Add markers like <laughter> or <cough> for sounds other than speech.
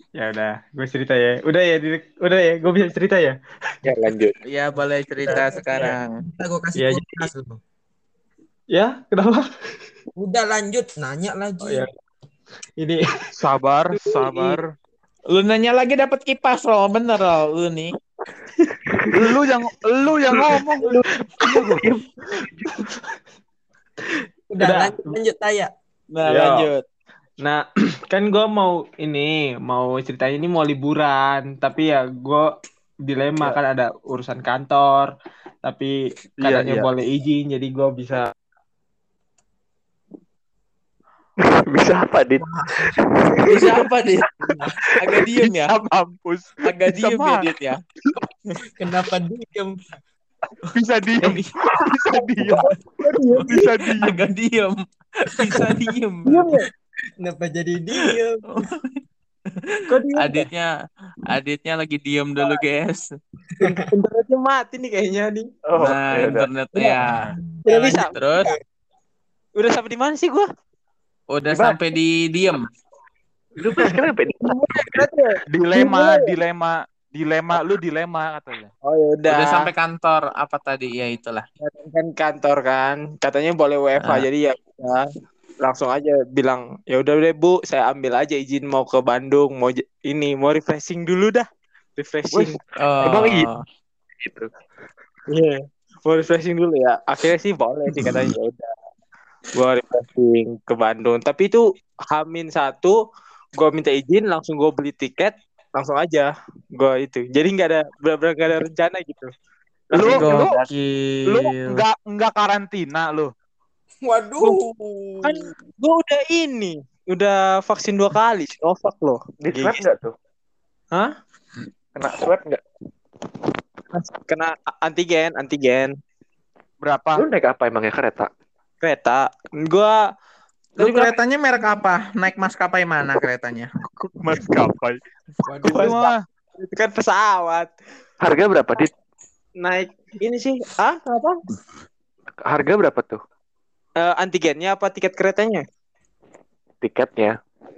Ya udah, gue cerita ya. Udah ya, udah ya, gue bisa cerita ya. ya lanjut Iya, boleh cerita sekarang. Kita gue kasih Iya, kulkas lu. Ya, kenapa? udah lanjut nanya lagi Oh, ya. Ini <laughs> Sabar, sabar. Lu nanya lagi dapat kipas loh, bener loh lu nih. Lu yang lu yang ngomong lu. udah, Udah. lanjut lanjut Taya Nah, Yo. lanjut. Nah, <clears throat> kan gue mau ini, mau ceritanya ini mau liburan, tapi ya gue dilema kan ada urusan kantor, tapi Iya, katanya iya. boleh izin, jadi gue bisa. <laughs> bisa apa dit Bisa apa, Dit? Agak diem ya. Mampus. Agak Bisa diem ya. Dit ya. kenapa diem Bisa diem. Bisa diem. Bisa diem. Agak diem. Bisa diem. kenapa jadi diem Kok dia Aditnya, Aditnya lagi diem dulu, guys. internetnya mati nih kayaknya nih. oh Nah, ya udah. internetnya. Udah bisa. Terus Udah sampai di mana sih gue? Udah Gimana? sampai di diem. lu pas sekarang apa ini Dilema, dilema, dilema, lu dilema katanya. Oh ya udah. Udah sampai kantor apa tadi? Ya itulah. kan kantor kan, katanya boleh WFH, Ah. jadi ya udah, langsung aja bilang ya udah deh bu, saya ambil aja izin mau ke Bandung, mau ini mau refreshing dulu dah, refreshing. Oh. Emang iya? gitu Iya. Mau refreshing dulu ya. Akhirnya sih boleh sih katanya ya udah. Gue refreshing ke Bandung tapi itu Hamin satu gue minta izin langsung gue beli tiket langsung aja gue itu jadi nggak ada benar-benar nggak ada rencana gitu Lu lu lu Gokil. enggak enggak karantina lu. Waduh. kan gue udah ini udah vaksin dua kali Sinovac loh Di swab nggak tuh? Hah? Kena swab nggak? kena antigen antigen Berapa? Lu naik apa emangnya kereta? Kereta gua Lu keretanya merek apa? Naik maskapai mana keretanya? Maskapai. Waduh. Itu kan pesawat Harga berapa? Dit? naik ini sih ah apa Harga berapa tuh? Eh, antigennya apa tiket keretanya Tiketnya?